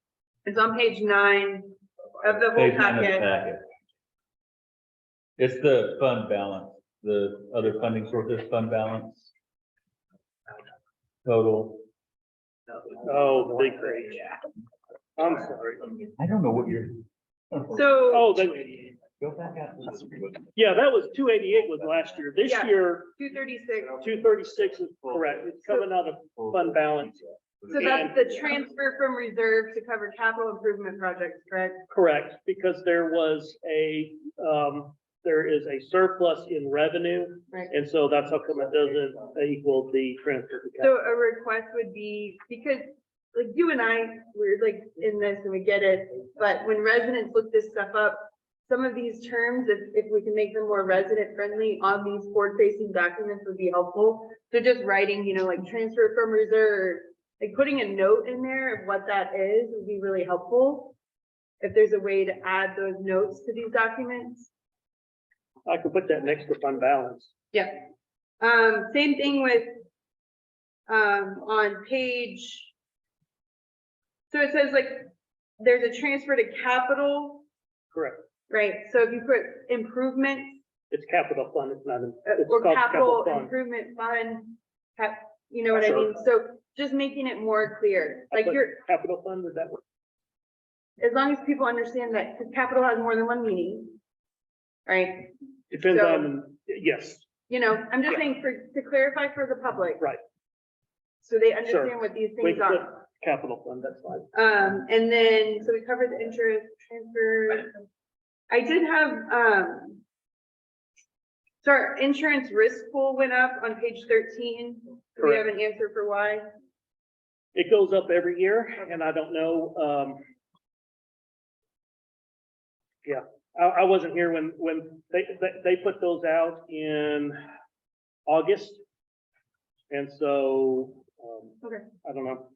It's on page nine of the whole page nine of the packet. packet. It's the fund balance, the other funding sources, fund balance. Total, Oh, big page. I'm sorry. I don't know what you're. So Oh, that, Go back out. to the screen. yeah, that was two eighty-eight was last year. This Yeah. year, two thirty-six, two thirty-six is correct. It's coming out of fund balance. so that's the transfer from reserve to cover capital improvement projects, correct? Correct, because there was a, um, there is a surplus in revenue. Right. And so that's how come it doesn't equal the transfer. to So capital. a request would be, because like you and I, we're like in this and we get it, but when residents look this stuff up, some of these terms, if, if we can make them more resident friendly on these forward facing documents would be helpful. So just writing, you know, like transfer from reserve, like putting a note in there of what that is would be really helpful. If there's a way to add those notes to these documents. I could put that next to fund balance. Yeah, um, same thing with, um, on page. So it says like, there's a transfer to capital, Correct. right? So if you put improvements It's capital fund. It's not, an- uh, it's or called capital capital fund. improvement fund, cap, you know what I Sure. mean? So just making it more clear, I like put you're, Capital fund, would that work? as long as people understand that, because capital has more than one meaning. Right? Depends So- on, yes, You know, I'm just Yeah. saying for, to clarify for the public. Right. So they Sure. understand what these We things can put are. capital fund, that's fine. Um, and then, so we covered the interest transfer. I did have, um. So our insurance risk pool went up on page thirteen. Do we have an answer for why? It goes up every year and I don't know, um. Yeah, I, I wasn't here when, when they, they, they put those out in August. And so, um, Okay. I don't know.